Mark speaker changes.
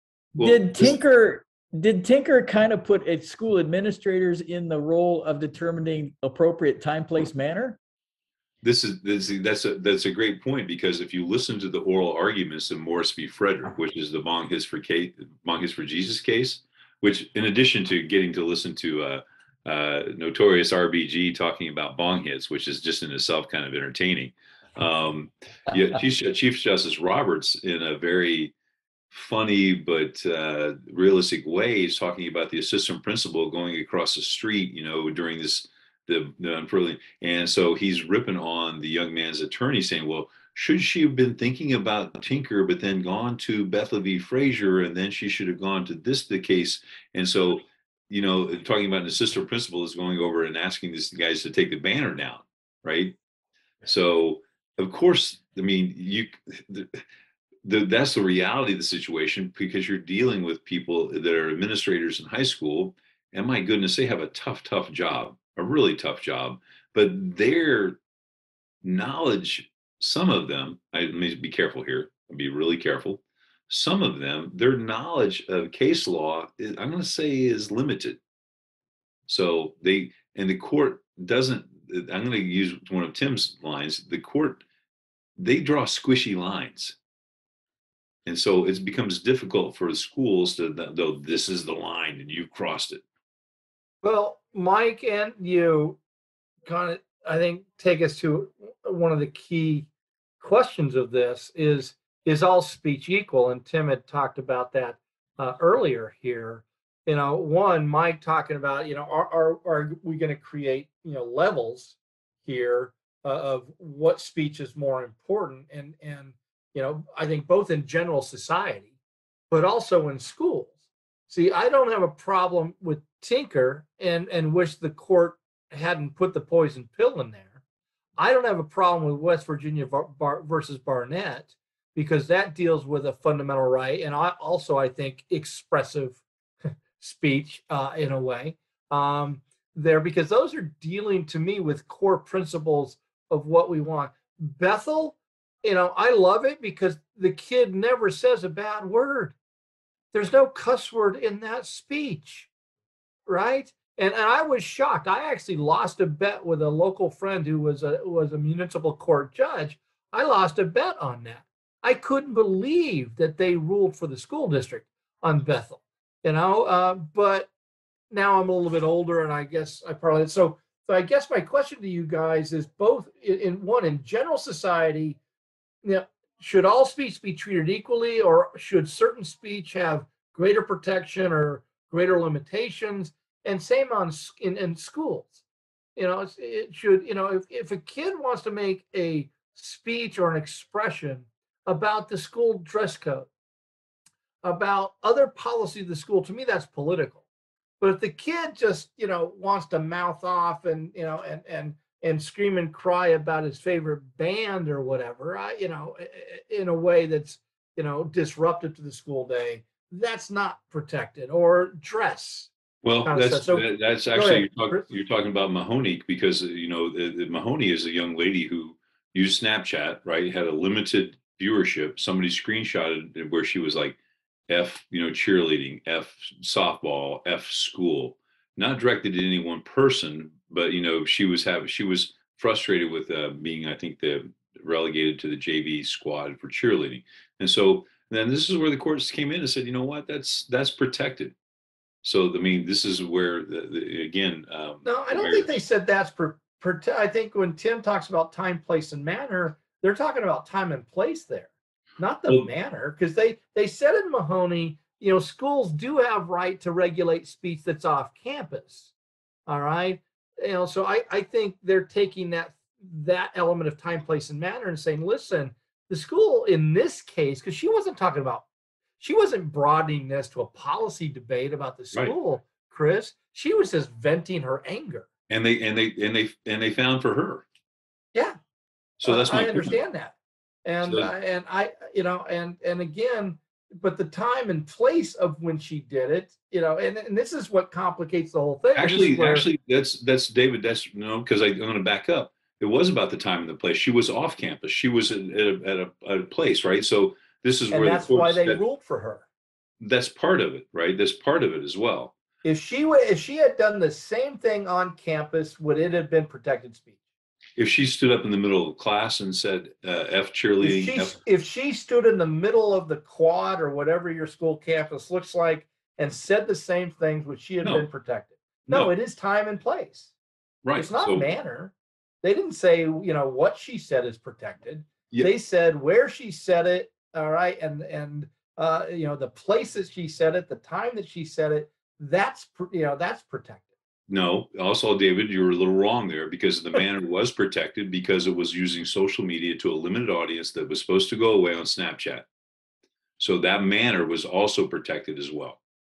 Speaker 1: Well, did Tinker did Tinker kind of put school administrators in the role of determining appropriate time, place, manner?
Speaker 2: This is this, that's a that's a great point because if you listen to the oral arguments in Morse v. Frederick, which is the Bong hits for case, Bong hits for Jesus case, which in addition to getting to listen to uh, uh, notorious RBG talking about bong hits, which is just in itself kind of entertaining. Um, yeah, Chief, Chief Justice Roberts, in a very funny but uh, realistic way, is talking about the assistant principal going across the street, you know, during this the, the unfurling. And so he's ripping on the young man's attorney, saying, well, should she have been thinking about Tinker, but then gone to Bethel v. Fraser, and then she should have gone to this the case. And so, you know, talking about an assistant principal is going over and asking these guys to take the banner down, right? So, of course, I mean, you. The, the, that's the reality of the situation because you're dealing with people that are administrators in high school and my goodness they have a tough tough job a really tough job, but their knowledge, some of them, I me be careful here, be really careful. Some of them, their knowledge of case law, is, I'm going to say, is limited. So they and the court doesn't uh, I'm going to use one of Tim's lines. The court they draw squishy lines, and so it becomes difficult for schools to though this is the line and you've crossed it.
Speaker 3: Well, Mike and you kind of, I think, take us to one of the key questions of this is is all speech equal? And Tim had talked about that uh, earlier here. You know, one, Mike talking about, you know, are are, are we going to create, you know, levels here uh, of what speech is more important? And and you know, I think both in general society, but also in schools. See, I don't have a problem with Tinker and and wish the court hadn't put the poison pill in there. I don't have a problem with West Virginia Bar- versus Barnette because that deals with a fundamental right and I also I think expressive speech uh, in a way um, there because those are dealing to me with core principles of what we want. Bethel, you know, I love it because the kid never says a bad word. There's no cuss word in that speech, right? And, and I was shocked. I actually lost a bet with a local friend who was a was a municipal court judge. I lost a bet on that. I couldn't believe that they ruled for the school district on Bethel, you know. Uh, but now I'm a little bit older, and I guess I probably so. So I guess my question to you guys is both in, in one in general society, you know, should all speech be treated equally, or should certain speech have greater protection or greater limitations? And same on in, in schools. You know, it should. You know, if if a kid wants to make a speech or an expression about the school dress code, about other policy of the school, to me that's political. But if the kid just, you know, wants to mouth off and, you know, and and and scream and cry about his favorite band or whatever, I, you know, in a way that's, you know, disruptive to the school day, that's not protected. Or dress.
Speaker 2: Well, that's so, that's actually you're, talk, you're, talking about Mahoney because uh, you know the, the Mahoney is a young lady who used Snapchat, right? Had a limited viewership. Somebody screenshotted where she was like, F, you know, cheerleading, F softball, F school. Not directed at any one person, but you know, she was having she was frustrated with uh, being, I think, the relegated to the JV squad for cheerleading. And so then this is where the courts came in and said, you know what, that's that's protected. So I mean, this is where the, the, again. Um,
Speaker 3: no, I don't where, think they said that's per, per, I think when Tim talks about time, place, and manner, they're talking about time and place there not the well, manner, because they they said in Mahoney, you know, schools do have right to regulate speech that's off campus. All right, you know, so I I think they're taking that that element of time, place, and manner and saying, listen, the school in this case, because she wasn't talking about, she wasn't broadening this to a policy debate about the school, right. Chris. She was just venting her anger.
Speaker 2: And they and they and they and they found for her.
Speaker 3: Yeah.
Speaker 2: So that's
Speaker 3: my I understand that and so, uh, and I you know and and again but the time and place of when she did it you know and, and this is what complicates the whole thing.
Speaker 2: Actually where, actually that's that's david that's you know because i'm going to back up. It was about the time and the place. She was off campus. She was at a, at a, at a place right? So this is
Speaker 3: and
Speaker 2: where
Speaker 3: that's the why they that, ruled for her.
Speaker 2: That's part of it right? That's part of it as well.
Speaker 3: If she would if she had done the same thing on campus would it have been protected speech
Speaker 2: if she stood up in the middle of class and said uh, F cheerleading,
Speaker 3: if she,
Speaker 2: F-
Speaker 3: if she stood in the middle of the quad or whatever your school campus looks like and said the same things, would she have no. been protected? No, no, it is time and place.
Speaker 2: Right.
Speaker 3: It's not so, manner. They didn't say, you know, what she said is protected. Yeah. They said where she said it. All right. And, and, uh, you know, the place that she said it, the time that she said it, that's, you know, that's protected.
Speaker 2: No, also, David, you were a little wrong there because the manner was protected because it was using social media to a limited audience that was supposed to go away on Snapchat. So that manner was also protected as well.